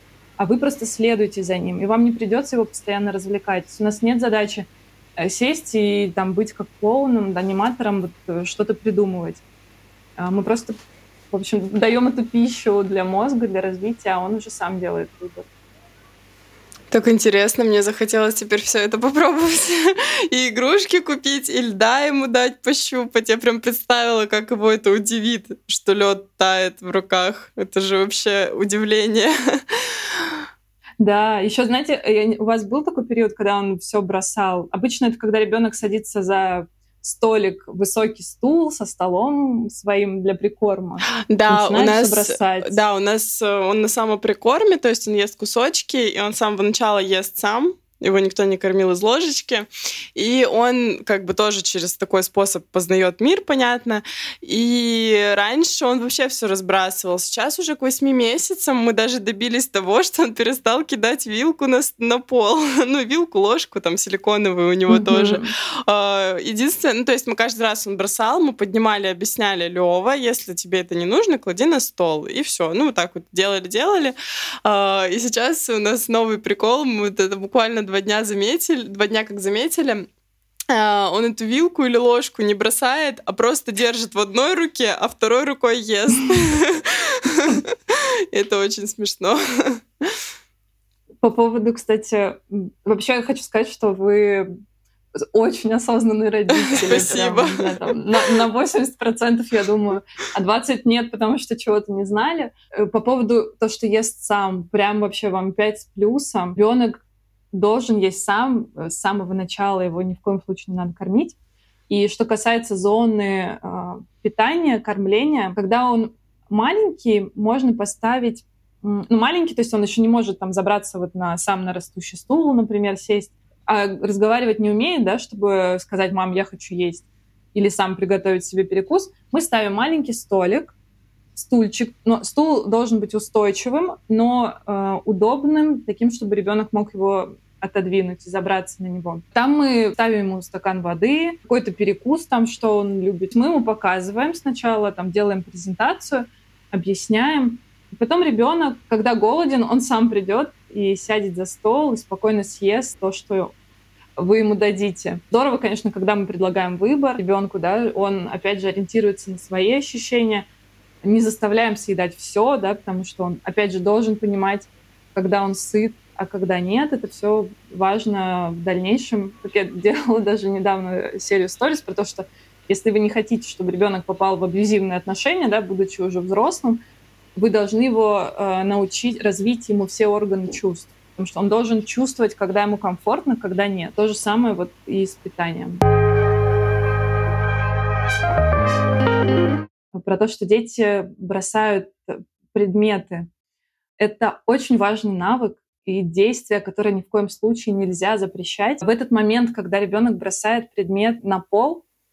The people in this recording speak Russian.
а вы просто следуете за ним, и вам не придется его постоянно развлекать. У нас нет задачи э, сесть и там быть как клоуном, аниматором, вот, э, что-то придумывать. А мы просто в общем, даем эту пищу для мозга, для развития, а он уже сам делает выбор. Так интересно, мне захотелось теперь все это попробовать. И игрушки купить, и льда ему дать пощупать. Я прям представила, как его это удивит, что лед тает в руках. Это же вообще удивление. Да, еще, знаете, у вас был такой период, когда он все бросал? Обычно это когда ребенок садится за столик, высокий стул со столом своим для прикорма. Да, у нас, бросать. да, у нас э, он на самоприкорме, то есть он ест кусочки, и он с самого начала ест сам, его никто не кормил из ложечки, и он как бы тоже через такой способ познает мир, понятно, и раньше он вообще все разбрасывал. Сейчас уже к восьми месяцам мы даже добились того, что он перестал кидать вилку на, на пол, ну, вилку, ложку, там, силиконовую у него mm-hmm. тоже. А, единственное, ну, то есть мы каждый раз он бросал, мы поднимали, объясняли, Лева, если тебе это не нужно, клади на стол, и все. Ну, вот так вот делали-делали. А, и сейчас у нас новый прикол, мы это буквально два дня заметили, два дня как заметили, а, он эту вилку или ложку не бросает, а просто держит в одной руке, а второй рукой ест. Это очень смешно. По поводу, кстати, вообще я хочу сказать, что вы очень осознанный родитель. Спасибо. Прям, там, на, на 80% я думаю, а 20 нет, потому что чего-то не знали. Э, по поводу того, что ест сам, прям вообще вам 5 с плюсом. Ребенок должен есть сам, э, с самого начала его ни в коем случае не надо кормить. И что касается зоны э, питания, кормления, когда он маленький, можно поставить, ну, маленький, то есть он еще не может там забраться вот на сам на растущий стул, например, сесть, а разговаривать не умеет, да, чтобы сказать, мам, я хочу есть, или сам приготовить себе перекус, мы ставим маленький столик, стульчик, но стул должен быть устойчивым, но э, удобным, таким, чтобы ребенок мог его отодвинуть и забраться на него. Там мы ставим ему стакан воды, какой-то перекус там, что он любит. Мы ему показываем сначала, там делаем презентацию, объясняем. Потом ребенок, когда голоден, он сам придет и сядет за стол и спокойно съест то, что вы ему дадите. Здорово, конечно, когда мы предлагаем выбор ребенку, да, он, опять же, ориентируется на свои ощущения, не заставляем съедать все, да, потому что он, опять же, должен понимать, когда он сыт, а когда нет. Это все важно в дальнейшем. Как я делала даже недавно серию сторис про то, что если вы не хотите, чтобы ребенок попал в абьюзивные отношения, да, будучи уже взрослым, вы должны его э, научить, развить ему все органы чувств. Потому что он должен чувствовать, когда ему комфортно, когда нет. То же самое вот и с питанием. Про то, что дети бросают предметы. Это очень важный навык и действие, которое ни в коем случае нельзя запрещать. В этот момент, когда ребенок бросает предмет на пол,